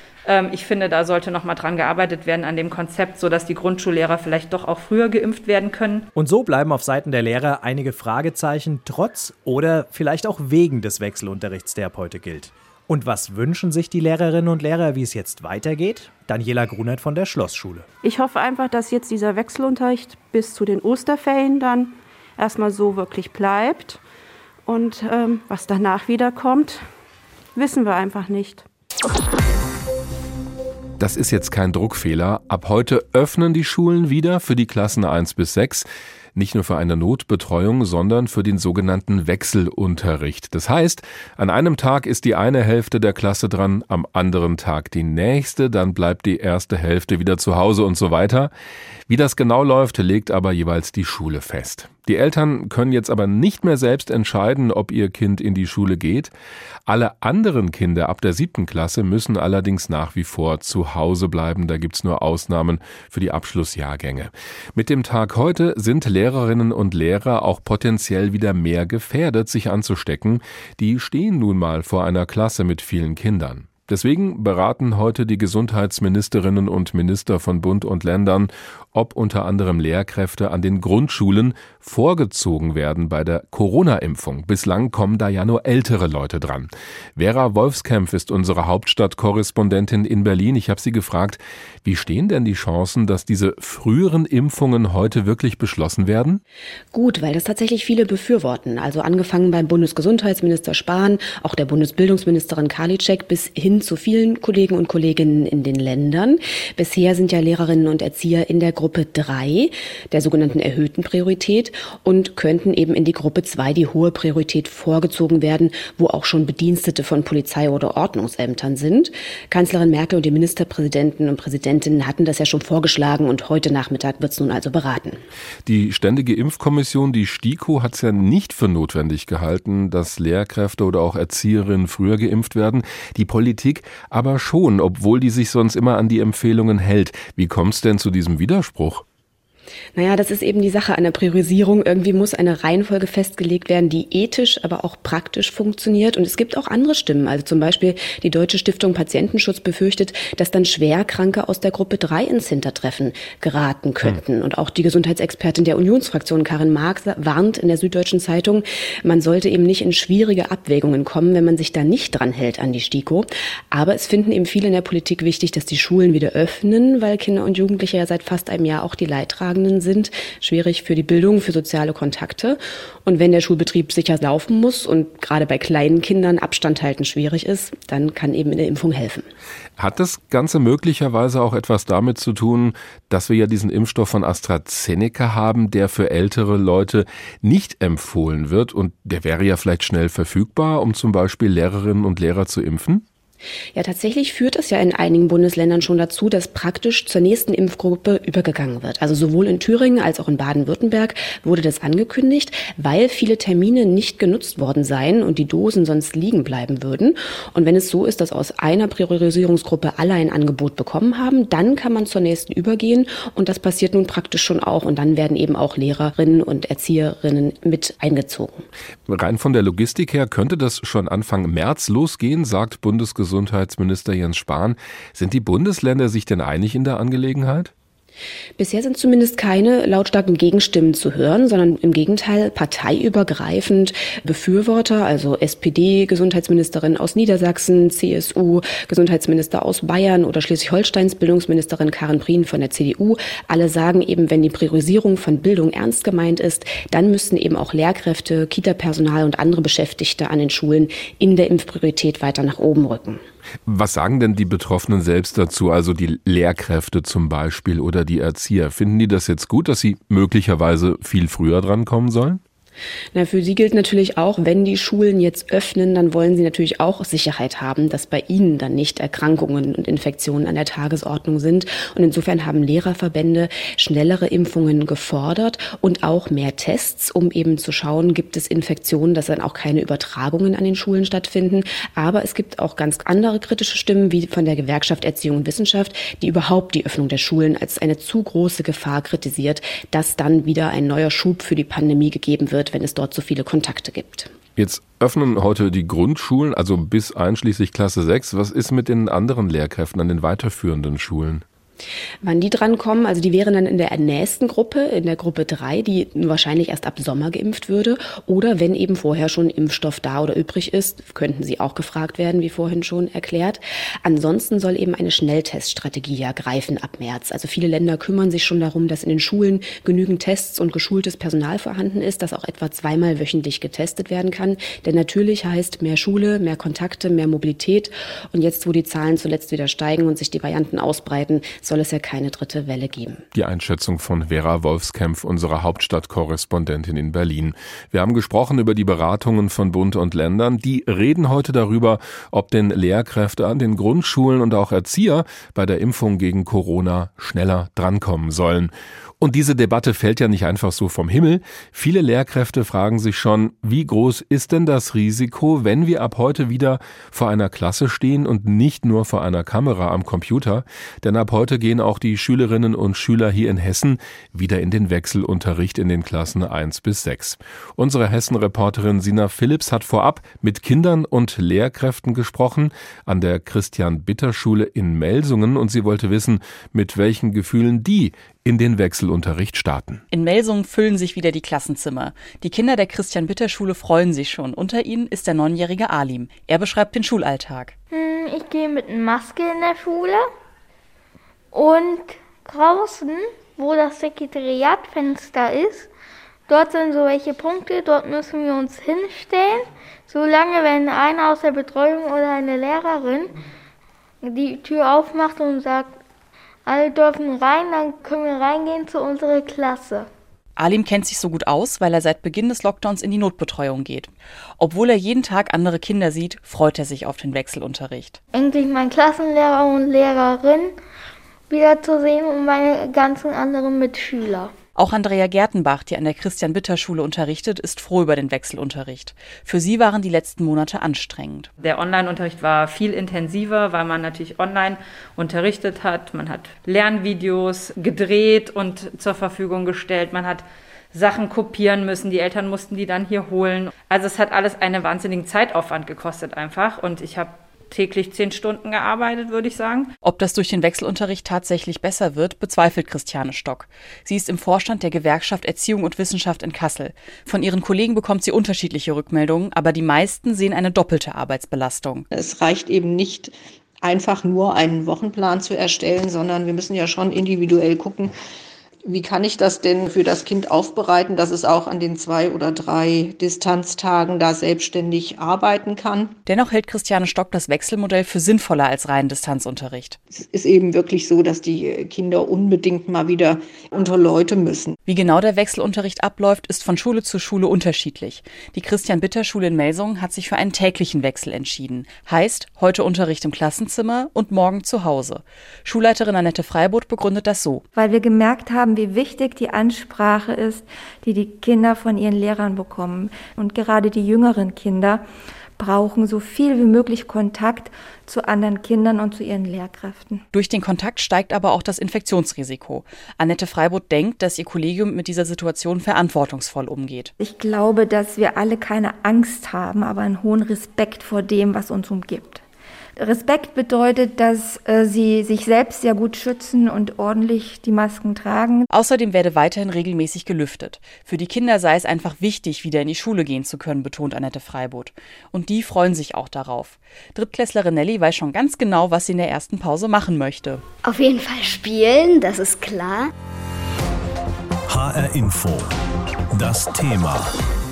Ähm, ich finde, da sollte noch mal dran gearbeitet werden an dem Konzept, sodass die Grundschullehrer vielleicht doch auch früher geimpft werden können. Und so bleiben auf Seiten der Lehrer einige Fragezeichen trotz oder vielleicht auch wegen des Wechselunterrichts, der ab heute gilt. Und was wünschen sich die Lehrerinnen und Lehrer, wie es jetzt weitergeht? Daniela Grunert von der Schlossschule. Ich hoffe einfach, dass jetzt dieser Wechselunterricht bis zu den Osterferien dann erstmal so wirklich bleibt. Und ähm, was danach wieder kommt, wissen wir einfach nicht. Das ist jetzt kein Druckfehler. Ab heute öffnen die Schulen wieder für die Klassen 1 bis 6 nicht nur für eine Notbetreuung, sondern für den sogenannten Wechselunterricht. Das heißt, an einem Tag ist die eine Hälfte der Klasse dran, am anderen Tag die nächste, dann bleibt die erste Hälfte wieder zu Hause und so weiter. Wie das genau läuft, legt aber jeweils die Schule fest. Die Eltern können jetzt aber nicht mehr selbst entscheiden, ob ihr Kind in die Schule geht. Alle anderen Kinder ab der siebten Klasse müssen allerdings nach wie vor zu Hause bleiben. Da gibt's nur Ausnahmen für die Abschlussjahrgänge. Mit dem Tag heute sind Lehrerinnen und Lehrer auch potenziell wieder mehr gefährdet, sich anzustecken. Die stehen nun mal vor einer Klasse mit vielen Kindern. Deswegen beraten heute die Gesundheitsministerinnen und Minister von Bund und Ländern, ob unter anderem Lehrkräfte an den Grundschulen vorgezogen werden bei der Corona-Impfung. Bislang kommen da ja nur ältere Leute dran. Vera Wolfskämpf ist unsere Hauptstadtkorrespondentin in Berlin. Ich habe sie gefragt, wie stehen denn die Chancen, dass diese früheren Impfungen heute wirklich beschlossen werden? Gut, weil das tatsächlich viele befürworten. Also angefangen beim Bundesgesundheitsminister Spahn, auch der Bundesbildungsministerin Karliczek bis hin zu vielen Kollegen und Kolleginnen in den Ländern. Bisher sind ja Lehrerinnen und Erzieher in der Gruppe 3, der sogenannten erhöhten Priorität, und könnten eben in die Gruppe 2, die hohe Priorität, vorgezogen werden, wo auch schon Bedienstete von Polizei oder Ordnungsämtern sind. Kanzlerin Merkel und die Ministerpräsidenten und Präsidentinnen hatten das ja schon vorgeschlagen und heute Nachmittag wird es nun also beraten. Die Ständige Impfkommission, die STIKO, hat es ja nicht für notwendig gehalten, dass Lehrkräfte oder auch Erzieherinnen früher geimpft werden. Die Politik aber schon, obwohl die sich sonst immer an die Empfehlungen hält. Wie kommt es denn zu diesem Widerspruch? Naja, das ist eben die Sache einer Priorisierung. Irgendwie muss eine Reihenfolge festgelegt werden, die ethisch, aber auch praktisch funktioniert. Und es gibt auch andere Stimmen. Also zum Beispiel die Deutsche Stiftung Patientenschutz befürchtet, dass dann Schwerkranke aus der Gruppe 3 ins Hintertreffen geraten könnten. Hm. Und auch die Gesundheitsexpertin der Unionsfraktion Karin Marx warnt in der Süddeutschen Zeitung, man sollte eben nicht in schwierige Abwägungen kommen, wenn man sich da nicht dran hält an die STIKO. Aber es finden eben viele in der Politik wichtig, dass die Schulen wieder öffnen, weil Kinder und Jugendliche ja seit fast einem Jahr auch die Leidtragenden sind, schwierig für die Bildung, für soziale Kontakte. Und wenn der Schulbetrieb sicher laufen muss und gerade bei kleinen Kindern Abstand halten schwierig ist, dann kann eben eine Impfung helfen. Hat das Ganze möglicherweise auch etwas damit zu tun, dass wir ja diesen Impfstoff von AstraZeneca haben, der für ältere Leute nicht empfohlen wird und der wäre ja vielleicht schnell verfügbar, um zum Beispiel Lehrerinnen und Lehrer zu impfen? Ja, tatsächlich führt es ja in einigen Bundesländern schon dazu, dass praktisch zur nächsten Impfgruppe übergegangen wird. Also sowohl in Thüringen als auch in Baden-Württemberg wurde das angekündigt, weil viele Termine nicht genutzt worden seien und die Dosen sonst liegen bleiben würden. Und wenn es so ist, dass aus einer Priorisierungsgruppe alle ein Angebot bekommen haben, dann kann man zur nächsten übergehen und das passiert nun praktisch schon auch und dann werden eben auch Lehrerinnen und Erzieherinnen mit eingezogen. Rein von der Logistik her könnte das schon Anfang März losgehen, sagt Bundesgesundheitsminister Jens Spahn. Sind die Bundesländer sich denn einig in der Angelegenheit? Bisher sind zumindest keine lautstarken Gegenstimmen zu hören, sondern im Gegenteil parteiübergreifend Befürworter, also SPD-Gesundheitsministerin aus Niedersachsen, CSU, Gesundheitsminister aus Bayern oder Schleswig-Holsteins Bildungsministerin Karin Prien von der CDU. Alle sagen eben, wenn die Priorisierung von Bildung ernst gemeint ist, dann müssten eben auch Lehrkräfte, Kita-Personal und andere Beschäftigte an den Schulen in der Impfpriorität weiter nach oben rücken. Was sagen denn die Betroffenen selbst dazu, also die Lehrkräfte zum Beispiel oder die Erzieher? Finden die das jetzt gut, dass sie möglicherweise viel früher drankommen sollen? Na, für Sie gilt natürlich auch, wenn die Schulen jetzt öffnen, dann wollen Sie natürlich auch Sicherheit haben, dass bei Ihnen dann nicht Erkrankungen und Infektionen an der Tagesordnung sind. Und insofern haben Lehrerverbände schnellere Impfungen gefordert und auch mehr Tests, um eben zu schauen, gibt es Infektionen, dass dann auch keine Übertragungen an den Schulen stattfinden. Aber es gibt auch ganz andere kritische Stimmen, wie von der Gewerkschaft Erziehung und Wissenschaft, die überhaupt die Öffnung der Schulen als eine zu große Gefahr kritisiert, dass dann wieder ein neuer Schub für die Pandemie gegeben wird wenn es dort so viele Kontakte gibt. Jetzt öffnen heute die Grundschulen, also bis einschließlich Klasse 6. Was ist mit den anderen Lehrkräften an den weiterführenden Schulen? Wann die drankommen, also die wären dann in der nächsten Gruppe, in der Gruppe 3, die wahrscheinlich erst ab Sommer geimpft würde. Oder wenn eben vorher schon Impfstoff da oder übrig ist, könnten sie auch gefragt werden, wie vorhin schon erklärt. Ansonsten soll eben eine Schnellteststrategie ja greifen ab März. Also viele Länder kümmern sich schon darum, dass in den Schulen genügend Tests und geschultes Personal vorhanden ist, dass auch etwa zweimal wöchentlich getestet werden kann. Denn natürlich heißt mehr Schule, mehr Kontakte, mehr Mobilität. Und jetzt, wo die Zahlen zuletzt wieder steigen und sich die Varianten ausbreiten, soll es ja keine dritte Welle geben. Die Einschätzung von Vera Wolfskämpf, unserer Hauptstadtkorrespondentin in Berlin. Wir haben gesprochen über die Beratungen von Bund und Ländern. Die reden heute darüber, ob denn Lehrkräfte an den Grundschulen und auch Erzieher bei der Impfung gegen Corona schneller drankommen sollen. Und diese Debatte fällt ja nicht einfach so vom Himmel. Viele Lehrkräfte fragen sich schon, wie groß ist denn das Risiko, wenn wir ab heute wieder vor einer Klasse stehen und nicht nur vor einer Kamera am Computer? Denn ab heute gehen auch die Schülerinnen und Schüler hier in Hessen wieder in den Wechselunterricht in den Klassen 1 bis 6. Unsere Hessen-Reporterin Sina Phillips hat vorab mit Kindern und Lehrkräften gesprochen an der Christian-Bitter-Schule in Melsungen und sie wollte wissen, mit welchen Gefühlen die in den Wechselunterricht starten. In Melsungen füllen sich wieder die Klassenzimmer. Die Kinder der Christian-Bitter-Schule freuen sich schon. Unter ihnen ist der neunjährige Alim. Er beschreibt den Schulalltag. Hm, ich gehe mit Maske in der Schule und draußen, wo das Sekretariatfenster ist, dort sind so welche Punkte, dort müssen wir uns hinstellen. Solange, wenn einer aus der Betreuung oder eine Lehrerin die Tür aufmacht und sagt, alle dürfen rein, dann können wir reingehen zu unserer Klasse. Alim kennt sich so gut aus, weil er seit Beginn des Lockdowns in die Notbetreuung geht. Obwohl er jeden Tag andere Kinder sieht, freut er sich auf den Wechselunterricht. Endlich meinen Klassenlehrer und Lehrerin wiederzusehen und meine ganzen anderen Mitschüler. Auch Andrea Gertenbach, die an der Christian-Bitter-Schule unterrichtet, ist froh über den Wechselunterricht. Für sie waren die letzten Monate anstrengend. Der Online-Unterricht war viel intensiver, weil man natürlich online unterrichtet hat. Man hat Lernvideos gedreht und zur Verfügung gestellt. Man hat Sachen kopieren müssen. Die Eltern mussten die dann hier holen. Also es hat alles einen wahnsinnigen Zeitaufwand gekostet einfach. Und ich habe täglich zehn Stunden gearbeitet, würde ich sagen. Ob das durch den Wechselunterricht tatsächlich besser wird, bezweifelt Christiane Stock. Sie ist im Vorstand der Gewerkschaft Erziehung und Wissenschaft in Kassel. Von ihren Kollegen bekommt sie unterschiedliche Rückmeldungen, aber die meisten sehen eine doppelte Arbeitsbelastung. Es reicht eben nicht, einfach nur einen Wochenplan zu erstellen, sondern wir müssen ja schon individuell gucken, wie kann ich das denn für das Kind aufbereiten, dass es auch an den zwei oder drei Distanztagen da selbstständig arbeiten kann? Dennoch hält Christiane Stock das Wechselmodell für sinnvoller als reinen Distanzunterricht. Es ist eben wirklich so, dass die Kinder unbedingt mal wieder unter Leute müssen. Wie genau der Wechselunterricht abläuft, ist von Schule zu Schule unterschiedlich. Die Christian-Bitter-Schule in Melsungen hat sich für einen täglichen Wechsel entschieden. Heißt, heute Unterricht im Klassenzimmer und morgen zu Hause. Schulleiterin Annette Freiburg begründet das so. Weil wir gemerkt haben, wie wichtig die Ansprache ist, die die Kinder von ihren Lehrern bekommen. Und gerade die jüngeren Kinder brauchen so viel wie möglich Kontakt zu anderen Kindern und zu ihren Lehrkräften. Durch den Kontakt steigt aber auch das Infektionsrisiko. Annette Freiburg denkt, dass ihr Kollegium mit dieser Situation verantwortungsvoll umgeht. Ich glaube, dass wir alle keine Angst haben, aber einen hohen Respekt vor dem, was uns umgibt. Respekt bedeutet, dass äh, sie sich selbst sehr gut schützen und ordentlich die Masken tragen. Außerdem werde weiterhin regelmäßig gelüftet. Für die Kinder sei es einfach wichtig, wieder in die Schule gehen zu können, betont Annette Freiboth. Und die freuen sich auch darauf. Drittklässlerin Nelly weiß schon ganz genau, was sie in der ersten Pause machen möchte. Auf jeden Fall spielen, das ist klar. HR Info. Das Thema.